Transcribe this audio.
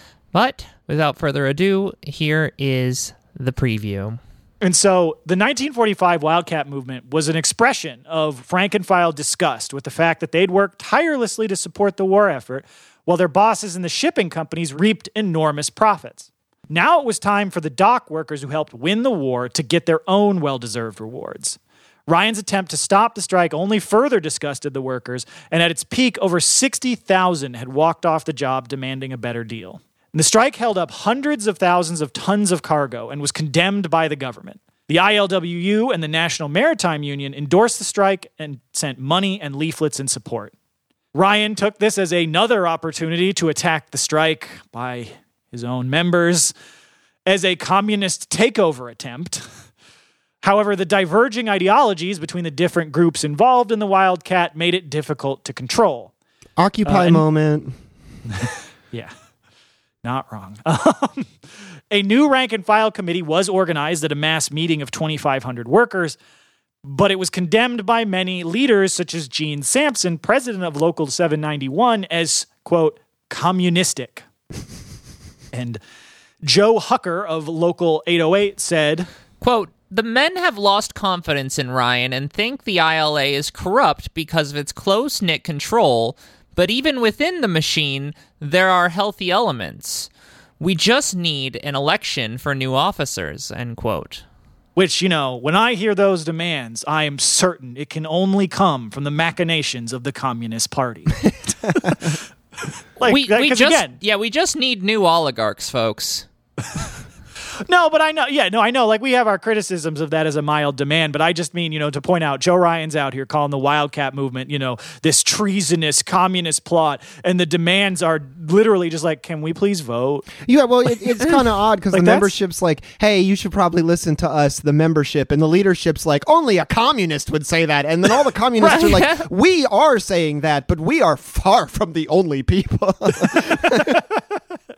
But without further ado, here is the preview. And so the 1945 Wildcat movement was an expression of rank and file disgust with the fact that they'd worked tirelessly to support the war effort while their bosses in the shipping companies reaped enormous profits. Now it was time for the dock workers who helped win the war to get their own well deserved rewards. Ryan's attempt to stop the strike only further disgusted the workers, and at its peak, over 60,000 had walked off the job demanding a better deal. And the strike held up hundreds of thousands of tons of cargo and was condemned by the government. The ILWU and the National Maritime Union endorsed the strike and sent money and leaflets in support. Ryan took this as another opportunity to attack the strike by his own members as a communist takeover attempt. However, the diverging ideologies between the different groups involved in the Wildcat made it difficult to control. Occupy Uh, and- moment. Yeah, not wrong. Um, a new rank and file committee was organized at a mass meeting of 2,500 workers, but it was condemned by many leaders, such as Gene Sampson, president of Local 791, as, quote, communistic. and Joe Hucker of Local 808 said, Quote, the men have lost confidence in Ryan and think the ILA is corrupt because of its close knit control, but even within the machine, there are healthy elements. We just need an election for new officers, end quote. which, you know, when I hear those demands, I am certain it can only come from the machinations of the Communist Party. like, we, we just, again, yeah, we just need new oligarchs, folks. no, but I know, yeah, no, I know. Like, we have our criticisms of that as a mild demand, but I just mean, you know, to point out Joe Ryan's out here calling the Wildcat movement, you know, this treasonous communist plot, and the demands are literally just like, can we please vote? Yeah, well, it, it's kind of odd because Like, the membership's like, "Hey, you should probably listen to us, the membership," and the leadership's like, "Only a communist would say that," and then all the communists are like, "We are saying that, but we are far from the only people."